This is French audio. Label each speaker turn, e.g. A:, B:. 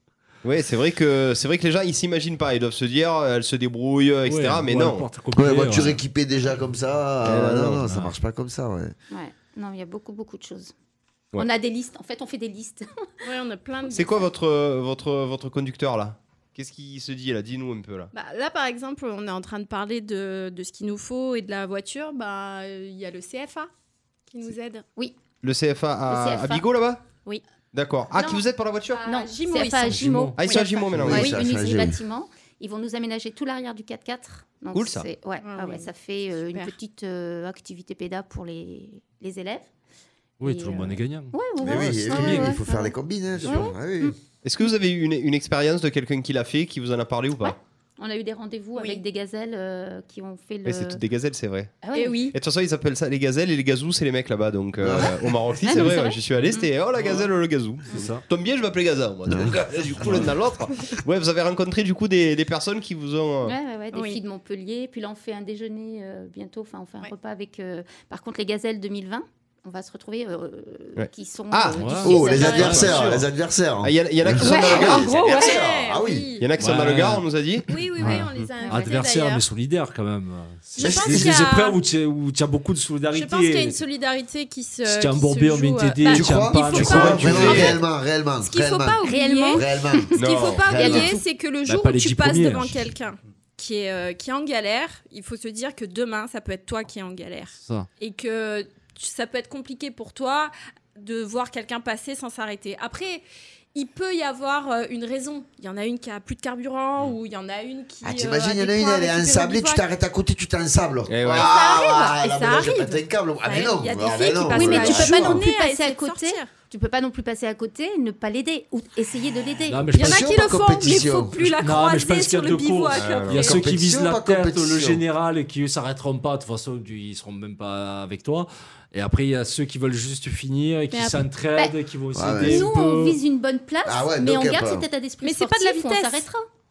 A: Oui, c'est vrai que c'est vrai que les gens ils s'imaginent pas, ils doivent se dire euh, elle se débrouille, euh, etc. mais non.
B: Ouais, la voiture équipée déjà comme ça,
A: Eh,
B: euh,
A: non,
B: non,
A: non,
B: non, ça marche pas comme ça. Ouais.
C: Ouais. Non, il y a beaucoup, beaucoup de choses.
A: Ouais.
C: On a des listes. En fait, on fait des listes.
D: Oui, on a plein de.
A: C'est quoi votre euh, votre votre conducteur là Qu'est-ce qu'il se dit là Dis-nous un peu là.
D: Bah, là, par exemple, on est en train de parler de, de ce qu'il nous faut et de la voiture. Bah, euh, il y a le CFA qui nous aide.
A: Le CFA à,
C: Le CFA.
A: à Bigot là-bas
C: Oui.
A: D'accord. Ah,
C: Non.
A: qui vous êtes pour la voiture
D: Ah,
C: non,
D: Gimo,
C: c'est
D: ils
C: pas
D: sont-
C: Gimo.
A: Ah, ils sont à Gimo maintenant.
B: Oui,
C: Oui,
B: ça,
C: une
B: ça,
C: usine
B: j'ai vu.
C: bâtiment. Ils vont nous aménager tout l'arrière du 4x4. Donc,
A: Cool, ça.
C: c'est- Ouais,
D: Ah
C: ah ouais,
D: oui.
C: ça fait euh, une
D: Super.
C: petite euh, activité PEDA pour les, les élèves.
E: Oui,
C: Et,
E: tout le monde
C: euh,
E: est gagnant.
C: Ouais,
B: Mais
C: ouais, ouais,
B: oui,
C: ouais,
B: oui,
C: ouais,
B: il faut
C: ouais,
B: faire
C: ouais.
B: les combines. hein, c'est
C: Ouais.
B: sûr. Ah oui.
C: Mm.
A: Est-ce que vous avez eu une, une expérience de quelqu'un qui l'a fait, qui vous en a parlé ou pas
C: Ouais. On a eu des rendez-vous
D: Oui.
C: avec des gazelles euh, qui ont fait le.
A: Mais Eh, C'est toutes des gazelles, c'est vrai.
C: Ah
D: Et
C: ouais.
D: Eh oui.
A: Et de toute façon, ils appellent ça les gazelles et les gazous, c'est les mecs là-bas. Donc euh, au Maroc, si,
C: Ah,
A: c'est
C: non,
A: vrai,
C: c'est
A: ouais,
C: vrai.
A: j'y suis allé, c'était
B: Ah.
A: oh la gazelle le gazou.
E: C'est ça.
A: Tombe bien, je m'appelais Gaza, moi. Donc, euh, du coup, l'un dans l'autre. Ouais, vous avez rencontré du coup des, des personnes qui vous ont. euh,
C: Ouais, ouais, ouais, des
D: Oui.
C: filles de Montpellier. Puis là, on fait un déjeuner euh, bientôt. Enfin, on fait un
D: Ouais.
C: repas avec. euh, par contre, les gazelles 2020, on va se retrouver euh,
A: Ouais.
C: qui sont.
A: Ah,
C: euh, du
E: voilà.
C: Fiesole.
B: Oh, les
C: Ouais.
B: adversaires,
A: sûr.
B: les adversaires.
A: Ah, il y, en a- il y en a qui sont dans le
C: en
A: Gard.
C: gros, ouais.
B: Ah oui.
A: Il y en a qui sont dans le
E: Ouais.
A: Gard, on nous a dit.
D: Eh Oui, oui, oui, on les a invités.
E: Adversaire,
D: d'ailleurs.
E: mais solidaire quand même. C'est
D: pense
E: des,
D: qu'il y a-
E: des épreuves où tu où tu as beaucoup de
D: Je
E: solidarité.
D: pense qu'il y a une solidarité qui se.
E: Si t'es un
D: qui se
E: Bourbais, on
D: joue,
E: vient
D: euh,
E: t'aider,
D: bah,
B: Tu
E: tiens
B: crois
E: pas,
B: Tu
D: il faut
B: crois
D: pas.
E: tu
B: Vraiment,
D: en fait,
B: Réellement, réellement.
D: Ce qu'il faut pas oublier,
C: Réellement.
B: Réellement.
D: ce qu'il faut
A: Non,
D: pas
C: réellement.
D: oublier, c'est que le
E: Bah,
D: jour
E: pas
D: où
E: les
D: tu
E: dix
D: passes
E: premiers.
D: devant quelqu'un qui est euh, qui est en galère, il faut se dire que demain, ça peut être toi qui es en galère.
E: Ça.
D: et que tu- ça peut être compliqué pour toi de voir quelqu'un passer sans s'arrêter. Après, il peut y avoir euh, une raison. Il y en a une qui a plus de carburant
E: Mm.
D: ou il y en a une qui.
B: Ah,
D: euh, a
B: t'imagines, il y en a
D: des
B: une,
D: points
B: elle est
D: récupérés
B: ensablée,
D: du
B: tu
D: poids.
B: t'arrêtes à côté, tu t'ensables.
A: Eh ouais.
D: Ah,
B: Ah,
D: et
B: la
D: ça
B: meuf, elle
D: arrive.
B: pète un câble. Ah, mais
D: Ouais,
B: non.
D: Il y a des
B: ah, mais
D: filles
B: non.
D: qui
B: Ah,
D: passent
C: Oui, mais
D: la
C: tu peux
D: journée
C: pas non plus
D: à
C: passer
D: essayer
C: à
D: de
C: côté.
D: sortir.
C: Tu peux pas non plus passer à côté, ne pas l'aider ou essayer de l'aider.
E: Non, mais je
D: Il y en a
B: Compétition,
D: qui
B: pas
D: le font, mais il
B: compétition.
D: faut plus
E: Non,
D: la
E: mais je pense
D: croiser
E: qu'il y a
D: sur le
E: deux cours.
D: bivouac.
A: Ouais,
D: après.
E: Il y a ceux qui visent
B: Compétition,
E: la
B: pas
E: tête,
B: compétition.
E: le général, et qui eux s'arrêteront pas. De toute façon, du- ils seront même pas avec toi. Et après, il y a ceux qui veulent juste finir, et qui
C: Mais après-
E: s'entraident,
D: bah,
E: et qui vont
B: Ah, ouais.
E: s'aider.
C: Nous,
E: un
C: on
E: peu.
C: vise une bonne place,
B: Ah ouais,
C: mais
B: donc
C: on
B: y a
C: garde
B: pas-
C: cet état d'esprit.
D: Mais c'est pas de la
C: sportif,
D: vitesse.
C: On s'arrêtera.